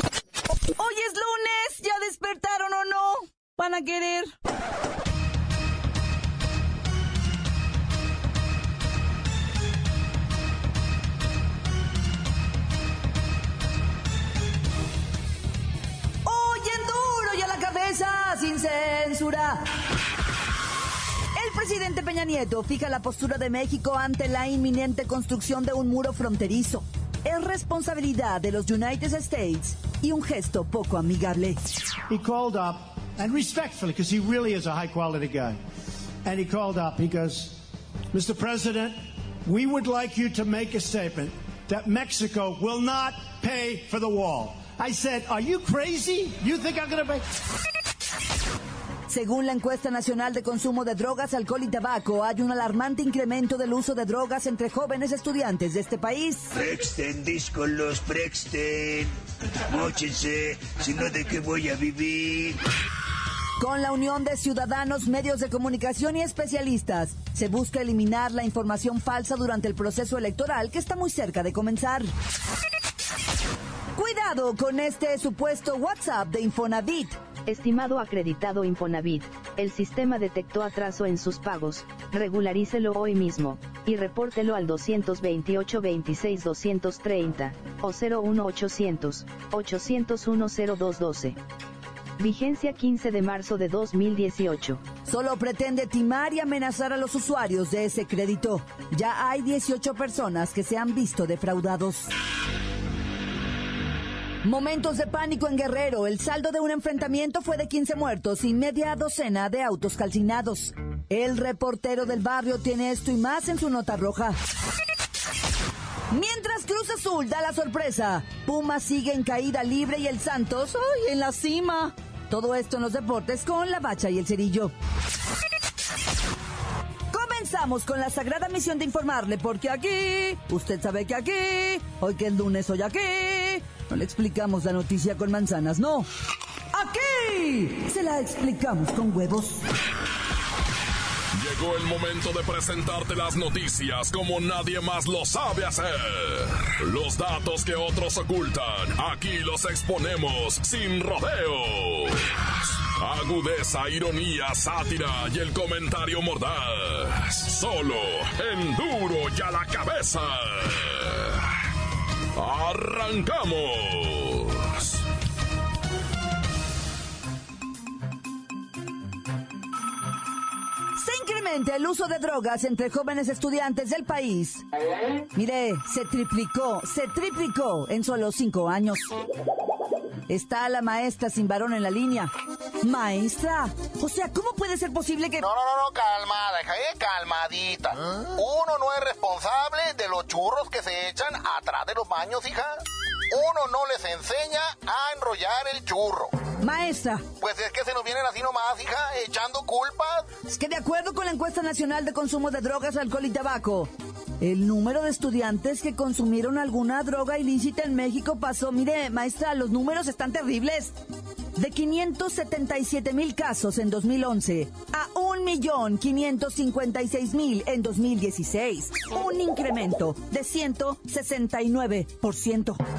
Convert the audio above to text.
Hoy es lunes, ¿ya despertaron o no? ¿Van a querer? Hoy en duro y a la cabeza, sin censura. Presidente Peña Nieto fija la postura de México ante la inminente construcción de un muro fronterizo. Es responsabilidad de los United States y un gesto poco amigable. He called up, and respectfully, because he really is a high quality guy, and he called up, he goes, Mr. President, we would like you to make a statement that Mexico will not pay for the wall. I said, Are you crazy? You think I'm going to pay? Según la encuesta nacional de consumo de drogas, alcohol y tabaco, hay un alarmante incremento del uso de drogas entre jóvenes estudiantes de este país. Prexten, díscolos, prexten. Móchense, si no, ¿de qué voy a vivir? Con la unión de ciudadanos, medios de comunicación y especialistas, se busca eliminar la información falsa durante el proceso electoral que está muy cerca de comenzar. Cuidado con este supuesto WhatsApp de Infonavit. Estimado acreditado Infonavit, el sistema detectó atraso en sus pagos, regularícelo hoy mismo, y repórtelo al 228-26-230, o 01800-801-0212. Vigencia 15 de marzo de 2018. Solo pretende timar y amenazar a los usuarios de ese crédito. Ya hay 18 personas que se han visto defraudados. Momentos de pánico en Guerrero. El saldo de un enfrentamiento fue de 15 muertos y media docena de autos calcinados. El reportero del barrio tiene esto y más en su nota roja. Mientras Cruz Azul da la sorpresa, Puma sigue en caída libre y el Santos, ¡ay, en la cima! Todo esto en los deportes con la bacha y el cerillo. Comenzamos con la sagrada misión de informarle, porque aquí, usted sabe que aquí, hoy que es lunes, hoy aquí, le explicamos la noticia con manzanas, no. Aquí se la explicamos con huevos. Llegó el momento de presentarte las noticias como nadie más lo sabe hacer. Los datos que otros ocultan, aquí los exponemos sin rodeos. Agudeza, ironía, sátira y el comentario mordaz. Solo en duro y a la cabeza. ¡Arrancamos! Se incrementa el uso de drogas entre jóvenes estudiantes del país. Mire, se triplicó, se triplicó en solo cinco años. Está la maestra sin varón en la línea. Maestra, o sea, ¿cómo puede ser posible que... No, no, no, no, calmada, hija, eh, calmadita. Uno no es responsable de los churros que se echan atrás de los baños, hija. Uno no les enseña a enrollar el churro. Maestra, Pues es que se nos vienen así nomás, hija, echando culpas. es que de acuerdo con la encuesta nacional de consumo de drogas, alcohol y tabaco, el número de estudiantes que consumieron alguna droga ilícita en México pasó, mire, maestra, los números están terribles. De 577 mil casos en 2011 a 1.556.000 en 2016. Un incremento de 169%.